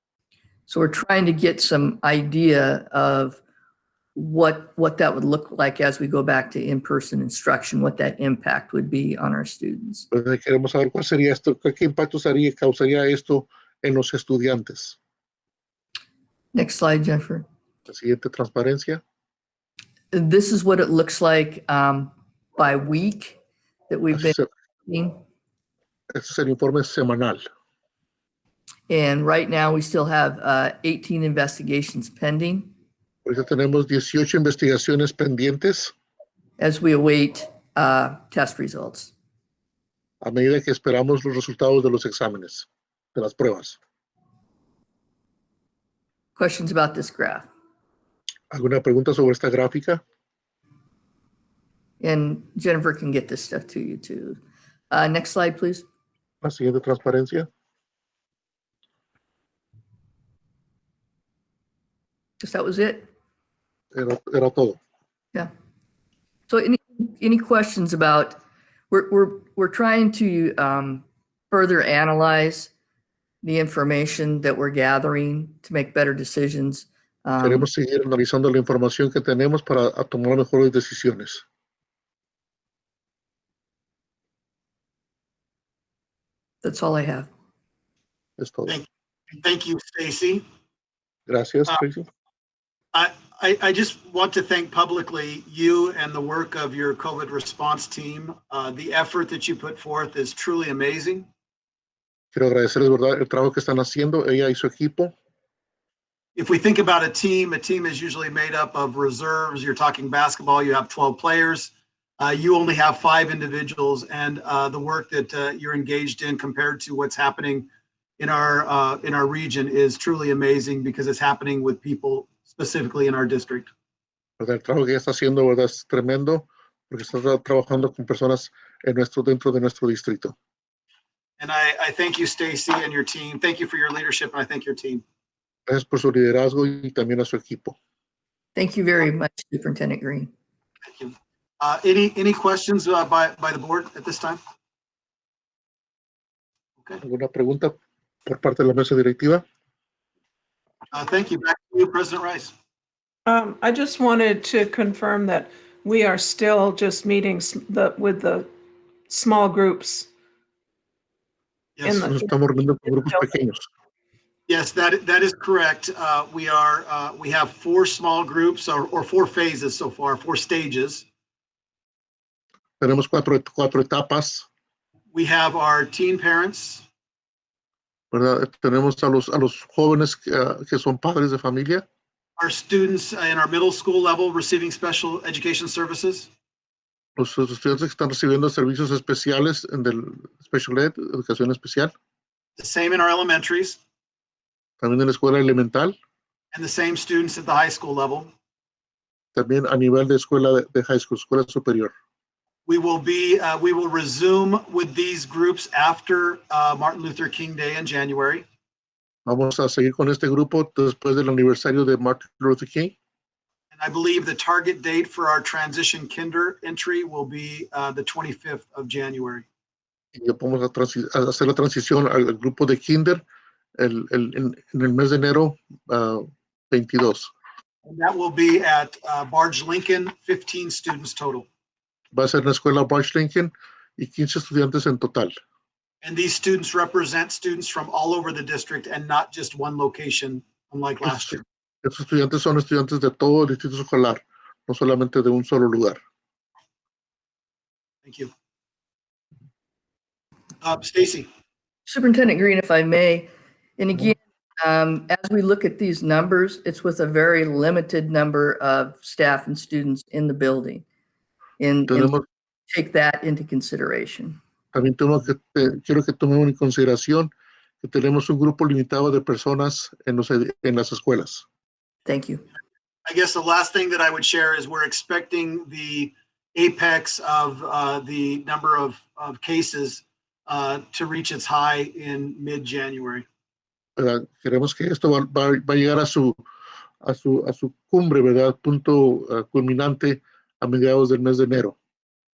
So we're trying to get some idea of what, what that would look like as we go back to in-person instruction, what that impact would be on our students. ¿verdad? Queremos saber cuál sería esto, qué qué impactos haría, causaría esto en los estudiantes. Next slide, Jennifer. La siguiente transparencia. This is what it looks like um, by week that Este we've been es el- seeing. este es el informe semanal. And right now, we still have uh, 18 investigations pending Ahorita tenemos 18 investigaciones pendientes as we await uh, test results. a medida que esperamos los resultados de los exámenes, de las pruebas. Questions about this graph? ¿Alguna pregunta sobre esta gráfica? And Jennifer can get this stuff to you too. Uh, next slide, please. La siguiente transparencia. Because that was it. Era, era todo. So any, any questions about, we're, we're, we're trying to um, further analyze the information that we're gathering to make better decisions. Um, Queremos seguir analizando la información que tenemos para a- tomar mejores decisiones. That's all I have. Es todo. Thank- Thank you, Stacy. Gracias, Ah. Tracy. I, I just want to thank publicly you and the work of your COVID response team. Uh, the effort that you put forth is truly amazing. Quiero agradecerles, ¿verdad?, el trabajo que están haciendo, ella y su equipo. If we think about a team, a team is usually made up of reserves. You're talking basketball, you have 12 players. Uh, you only have five individuals and uh, the work that uh, you're engaged in compared to what's happening in our uh, in our region is truly amazing because it's happening with people specifically in our district. ¿verdad? El trabajo que ella está haciendo, ¿verdad?, es tremendo porque está tra- trabajando con personas en nuestro, dentro de nuestro distrito. And I, I thank you, Stacy, and your team. Thank you for your leadership, and I thank your team. Gracias por su liderazgo y también a su equipo. Thank you very much, Superintendent Green. Thank you. Uh, any any questions uh, by by the board at this time? ¿Alguna pregunta por parte de la mesa directiva? Uh, thank you. Back to you, President Rice. Um, I just wanted to confirm that we are still just meeting s- the, with the small groups. Yes, In the- Nos estamos reuniendo con grupos pequeños. yes, that that is correct. Uh, we are uh, we have four small groups or, or four phases so far, four stages. Tenemos cuatro, cuatro etapas, We have our teen parents. ¿verdad? Tenemos a los, a los jóvenes que, ah, que son padres de familia, Our students in our middle school level receiving special education services, los estudiantes que están recibiendo servicios especiales en del Special Ed, educación especial, the same in our elementaries, también en la escuela elemental, and the same students at the high school level. también a nivel de escuela de, de high school, escuela superior. We will be, uh, we will resume with these groups after uh, Martin Luther King Day in January. Vamos a seguir con este grupo después del aniversario de Martin Luther King. And I believe the target date for our transition kinder entry will be uh, the 25th of January. Y vamos a, transi- a hacer la transición al, al grupo de Kinder el, el- en, en el mes de enero ah, 22. And that will be at uh, Barge Lincoln, 15 students total. Va a ser en la escuela Barge Lincoln y 15 estudiantes en total. And these students represent students from all over the district and not just one location, unlike last year. Estos estudiantes son estudiantes de todo el distrito escolar, no solamente de un solo lugar. Thank you. Uh, Stacy? Superintendent Green, if I may, and again, um, as we look at these numbers, it's with a very limited number of staff and students in the building. And and Tenemos, take that into consideration. también tengo que, te- quiero que tomemos en consideración que tenemos un grupo limitado de personas en, los, ed- en las escuelas. Thank you. I guess the last thing that I would share is we're expecting the apex of uh, the number of, of cases uh, to reach its high in mid-January. ¿verdad? Queremos que esto va, va- va a llegar a su, a su, eh, a su cumbre, ¿verdad? Punto ah, culminante a mediados del mes de enero.